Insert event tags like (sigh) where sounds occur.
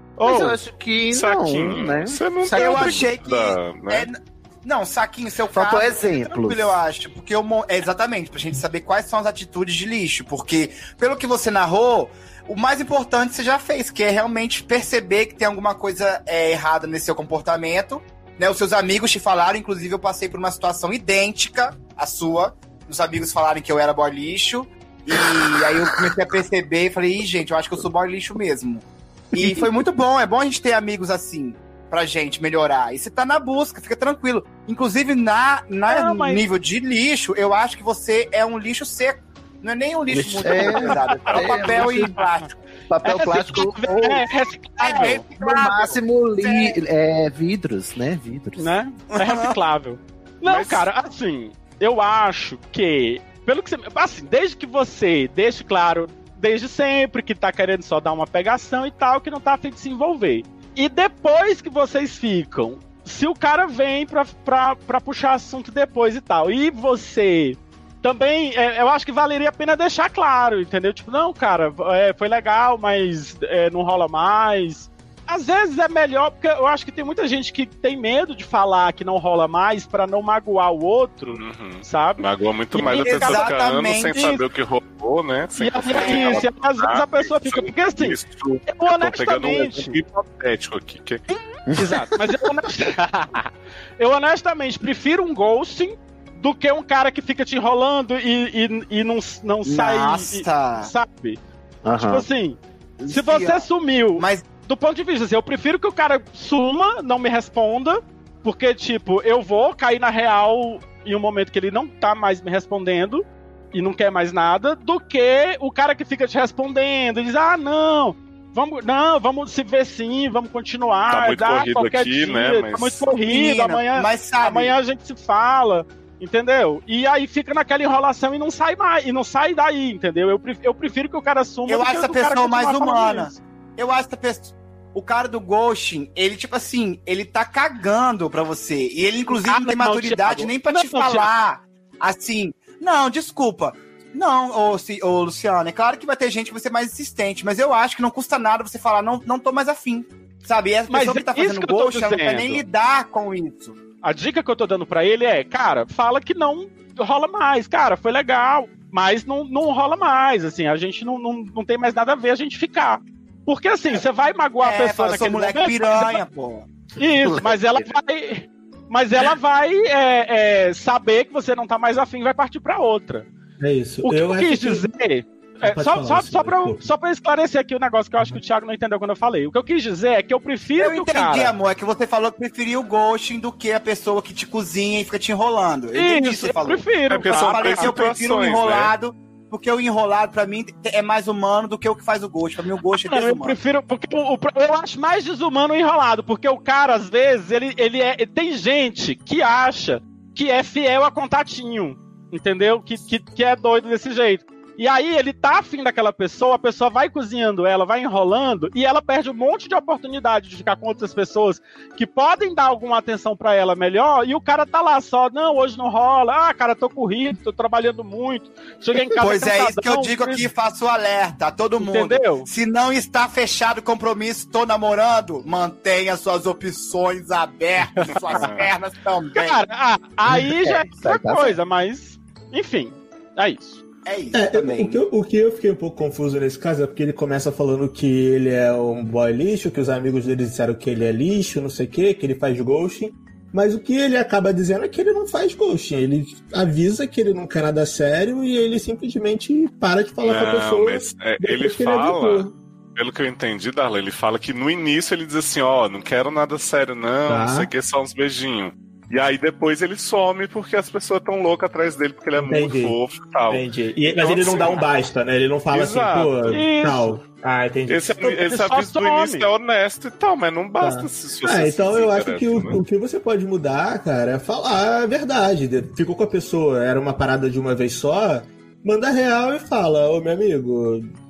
Mas eu Ô, acho que Saquinho, não, né? você não. Eu achei que. né? é- não, saquinho, seu Faltou caso. exemplos. Eu acho. Porque eu. É exatamente, pra gente saber quais são as atitudes de lixo. Porque, pelo que você narrou, o mais importante você já fez, que é realmente perceber que tem alguma coisa é, errada nesse seu comportamento. Né? Os seus amigos te falaram, inclusive eu passei por uma situação idêntica à sua. Os amigos falaram que eu era boy lixo. E aí eu comecei a perceber e falei, Ih, gente, eu acho que eu sou boy lixo mesmo. E foi muito bom, é bom a gente ter amigos assim, pra gente melhorar. E você tá na busca, fica tranquilo. Inclusive, na, na Não, mas- nível de lixo, eu acho que você é um lixo seco. Não é nem um lixo muito É, pesado, é é, papel lixo- e plástico. Papel É plástico ou, é É reciclável, no reciclável. máximo, li, é, vidros, né? Vidros. né? É reciclável. Não, Mas- cara, assim, eu acho que, pelo que você. Assim, desde que você deixe claro, desde sempre, que tá querendo só dar uma pegação e tal, que não tá afim de se envolver. E depois que vocês ficam, se o cara vem pra, pra, pra puxar assunto depois e tal, e você. Também, é, eu acho que valeria a pena deixar claro, entendeu? Tipo, não, cara, é, foi legal, mas é, não rola mais às vezes é melhor, porque eu acho que tem muita gente que tem medo de falar que não rola mais pra não magoar o outro, Uhum. sabe? Magoa muito E mais a pessoa ficar anos sem exatamente saber o que rolou, né? Sem E aí, isso, e às vezes a pessoa fica. Porque assim, isso. eu Eu tô pegando um honestamente. exemplo hipotético aqui. Que... Exato, mas eu, honest- (laughs) eu honestamente prefiro um ghosting do que um cara que fica te enrolando e, e, e não, não sai. e- sabe? Aham. Tipo assim, se você sumiu. Mas do ponto de vista, assim, eu prefiro que o cara suma, não me responda, porque, tipo, eu vou cair na real em um momento que ele não tá mais me respondendo e não quer mais nada, do que o cara que fica te respondendo e diz, ah, não, vamos, não, vamos se ver sim, vamos continuar, Tá muito dá corrido qualquer aqui, dia, né, tá mas- muito corrido, menina, amanhã, mas sabe, amanhã a gente se fala. Entendeu? E aí fica naquela enrolação e não sai mais, e não sai daí, entendeu? Eu prefiro, eu prefiro que o cara suma Eu acho essa pessoa mais humana. eu acho que a pessoa- o cara do ghosting, ele, tipo assim, ele tá cagando pra você. E ele, inclusive, Ah, não tem maturidade nem pra Não, te não, falar assim. Não, desculpa. Não, ô, ô, Luciano, é claro que vai ter gente que vai ser mais insistente, mas eu acho que não custa nada você falar, não, não tô mais afim. Sabe? E essa Mas pessoa que tá é fazendo que ghost, ela não quer nem lidar com isso. A dica que eu tô dando pra ele é, cara, fala que não rola mais. Cara, foi legal, mas não, não rola mais. Assim, a gente não, não, não tem mais nada a ver a gente ficar. Porque assim, você vai magoar a É, pessoa fala, sou naquele moleque momento, piranha, pô. Isso, mas ela vai. Mas ela vai é, é, saber que você não tá mais afim e vai partir pra outra. É isso. O que eu, acho quis que- dizer. é, só, falar, só, só, pra, eu- só pra esclarecer aqui o negócio que eu acho que o Thiago não entendeu quando eu falei. O que eu quis dizer é que eu prefiro Eu que o entendi, cara. amor. É que você falou que preferia o ghosting do que a pessoa que te cozinha e fica te enrolando. Eu entendi o que Isso, você eu falou. prefiro. É porque Eu são cara. falei que eu prefiro o situações, né? Porque o enrolado, pra mim, é mais humano do que o que faz o ghost. Pra mim, o ghost é Não, eu desumano. prefiro. Porque o- o- eu acho mais desumano o enrolado, porque o cara, às vezes, ele, ele é. Tem gente que acha que é fiel a contatinho. Entendeu? Que, que, que é doido desse jeito. E aí ele tá afim daquela pessoa, a pessoa vai cozinhando ela, vai enrolando, e ela perde um monte de oportunidade de ficar com outras pessoas que podem dar alguma atenção pra ela melhor, e o cara tá lá só, não, hoje não rola, ah, cara, tô corrido, tô trabalhando muito, cheguei em casa Pois é isso que eu cansadão, digo aqui, faço o alerta a todo mundo. Entendeu? Se não está fechado o compromisso, tô namorando, mantenha suas opções abertas, (laughs) suas pernas também. Cara, ah, aí (laughs) já é outra tá coisa, mas. Enfim, é isso. É isso É, também. o, que eu, o que eu fiquei um pouco confuso nesse caso é porque ele começa falando que ele é um boy lixo, que os amigos dele disseram que ele é lixo, não sei o que, que ele faz ghosting. Mas o que ele acaba dizendo é que ele não faz ghosting. Ele avisa que ele não quer nada sério e ele simplesmente para de falar com a Não, pessoa. mas é, ele fala, avisou. pelo que eu entendi, Darla, ele fala que no início ele diz assim, ó, não quero nada sério não, Tá. não sei o que, só uns beijinhos. E aí depois ele some porque as pessoas estão loucas atrás dele, porque ele é Entendi. muito fofo e tal. Entendi. E- mas Então, ele não assim, dá um basta, né? Ele não fala Exato. assim, pô, Isso. tal. Ah, entendi. Esse, Ele esse aviso do início é honesto e tal, mas não basta Tá. se, se você Ah, se então eu acho que o, né? o que você pode mudar, cara, é falar a verdade. De- Ficou com a pessoa, era uma parada de uma vez só, manda real e fala, ô meu amigo,